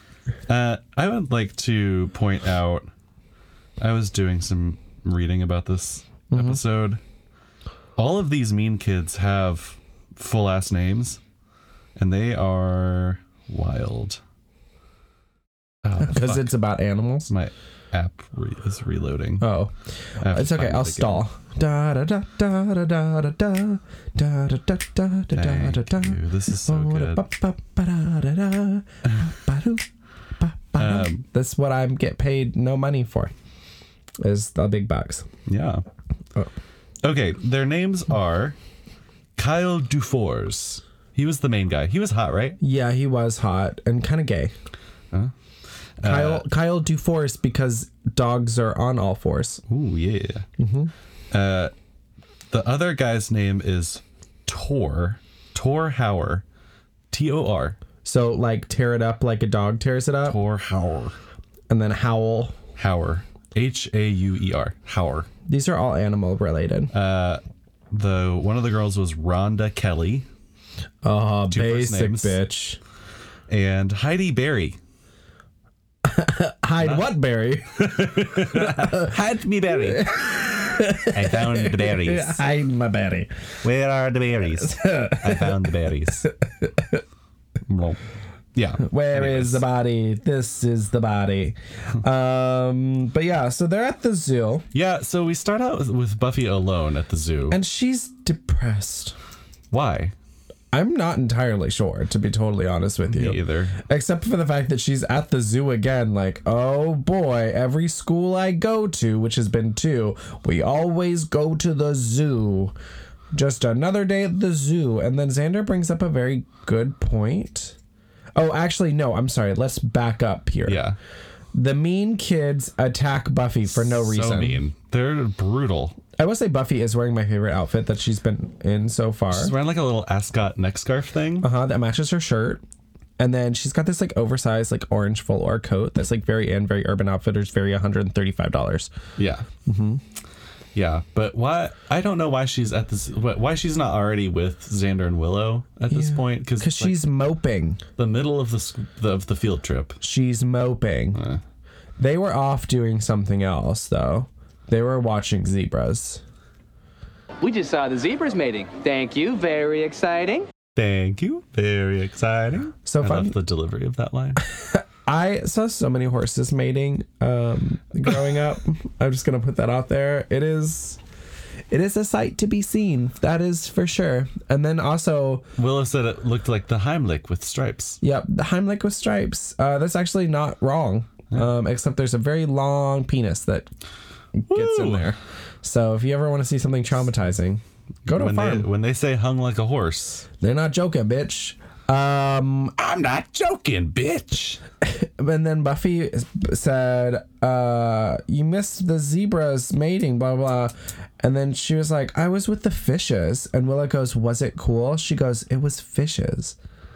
Uh, I would like to point out I was doing some reading about this Mm-hmm. episode. All of these mean kids have full ass names, and they are wild. Oh, Because fuck. it's about animals. my app re- is reloading. Oh. I have to It's okay. find it I'll again. stall. Da da da da da da da da da da da da da da da Thank da. you. This is so good. Um, That's what I'm get paid no money for. Is the big bucks. Yeah. Oh. Okay, their names are Kyle Dufors. He was the main guy. He was hot, right? Yeah, he was hot and kind of gay. Kyle Uh, Kyle Duforce because dogs are on all fours. Ooh, yeah. Uh, the other guy's name is Tor. Tor Hauer. T O R. So like tear it up like a dog tears it up, Tor Hauer. and then howl. Hauer. H A U E R. Hauer. These are all animal related. Uh, The one of the girls was Rhonda Kelly Uh, first basic names. bitch. and Heidi Berry. Hide what berry? Hide me berry. I found the berries. Hide my berry. Where are the berries? I found the berries. Well, yeah. Where is the body? This is the body. Um, but yeah, so they're at the zoo Yeah, so we start out with- with Buffy alone at the zoo. and she's depressed. Why? I'm not entirely sure, to be totally honest with you. Me either. Except for the fact that she's at the zoo again, like, oh boy, every school I go to, which has been two, we always go to the zoo. Just another day at the zoo. And then Xander brings up a very good point. Oh, actually, no, I'm sorry. Let's back up here. Yeah. The mean kids attack Buffy for no So reason. mean. They're brutal. I will say Buffy is wearing my favorite outfit that she's been in so far. She's wearing like a little ascot neck scarf thing. Uh huh. That matches her shirt. And then she's got this like oversized like orange full or coat that's like very in, very Urban Outfitters, very one hundred and thirty five dollars. Yeah. Mm-hmm. Yeah, but why? I don't know why she's at this. wh- Why she's not already with Xander and Willow at this point? Because Because she's moping. the middle of the, sc- the of the field trip. She's moping. They were off doing something else though. They were watching zebras. We just saw the zebras mating. Thank you. Very exciting. Thank you. Very exciting. So I fun. love the delivery of that line. I saw so many horses mating um, growing up. I'm just gonna put that out there. It is, it is a sight to be seen. That is for sure. And then also, Willow said it looked like the Heimlich with stripes. yep, the Heimlich with stripes. Uh, that's actually not wrong. Um, except there's a very long penis that gets in Woo! there. So if you ever want to see something traumatizing, go to When a they farm. when they say hung like a horse, They're not joking, bitch. Um, I'm not joking, bitch. and then Buffy s- said, uh, "You missed the zebras mating, blah blah." And then she was like, "I was with the fishes." And Willow goes, "Was it cool?" She goes, "It was fishes."